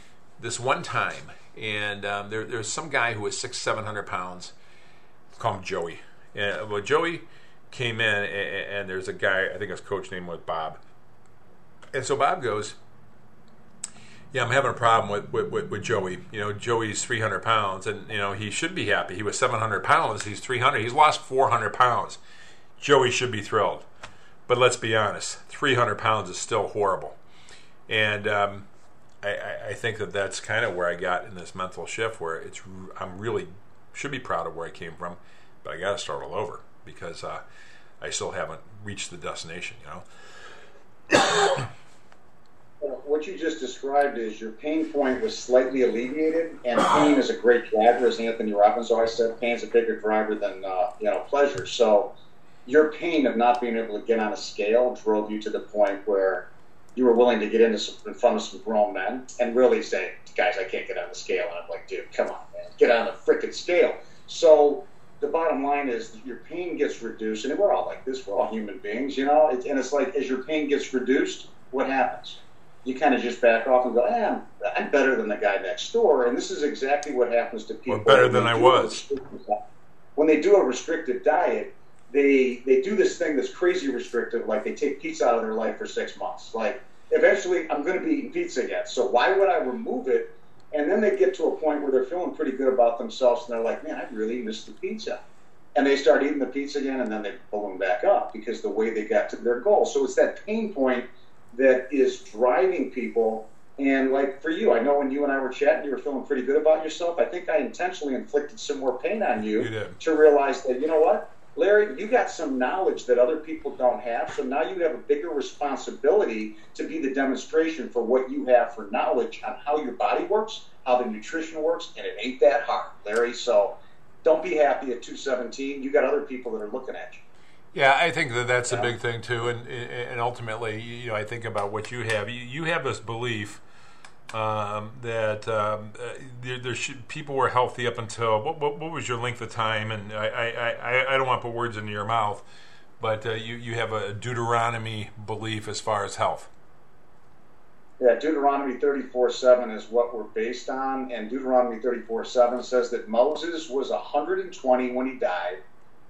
this one time, and um, there, there's some guy who was six seven hundred pounds. Call him Joey. And, well, Joey came in, and, and there's a guy I think his coach name was Bob, and so Bob goes, yeah, I'm having a problem with, with, with, with, Joey. You know, Joey's 300 pounds, and you know he should be happy. He was 700 pounds. He's 300. He's lost 400 pounds. Joey should be thrilled. But let's be honest, 300 pounds is still horrible. And um, I, I, think that that's kind of where I got in this mental shift where it's I'm really should be proud of where I came from, but I got to start all over because uh, I still haven't reached the destination, you know. What you just described is your pain point was slightly alleviated, and pain is a great driver, as Anthony Robbins always said. Pain's a bigger driver than uh, you know pleasure. So your pain of not being able to get on a scale drove you to the point where you were willing to get into some, in front of some grown men and really say, guys, I can't get on the scale. And I'm like, dude, come on, man, get on the freaking scale. So the bottom line is your pain gets reduced, and we're all like this. We're all human beings, you know. and it's like as your pain gets reduced, what happens? You kind of just back off and go, eh, I'm, I'm better than the guy next door. And this is exactly what happens to people. Or better than I was. When they do a restricted diet, they they do this thing that's crazy restrictive, like they take pizza out of their life for six months. Like eventually, I'm going to be eating pizza again. So why would I remove it? And then they get to a point where they're feeling pretty good about themselves, and they're like, "Man, I really miss the pizza." And they start eating the pizza again, and then they pull them back up because the way they got to their goal. So it's that pain point that is driving people. And like for you, I know when you and I were chatting, you were feeling pretty good about yourself. I think I intentionally inflicted some more pain on you, you to realize that you know what Larry, you got some knowledge that other people don't have, so now you have a bigger responsibility to be the demonstration for what you have for knowledge on how your body works, how the nutrition works, and it ain't that hard, Larry. So don't be happy at 217. You got other people that are looking at you. Yeah, I think that that's yeah. a big thing too, and and ultimately, you know, I think about what you have. You, you have this belief um, that um, uh, there, there should, people were healthy up until what, what, what, was your length of time? And I, I, I, I don't want to put words into your mouth, but uh, you, you have a Deuteronomy belief as far as health. Yeah, Deuteronomy 34 7 is what we're based on. And Deuteronomy 34 7 says that Moses was 120 when he died,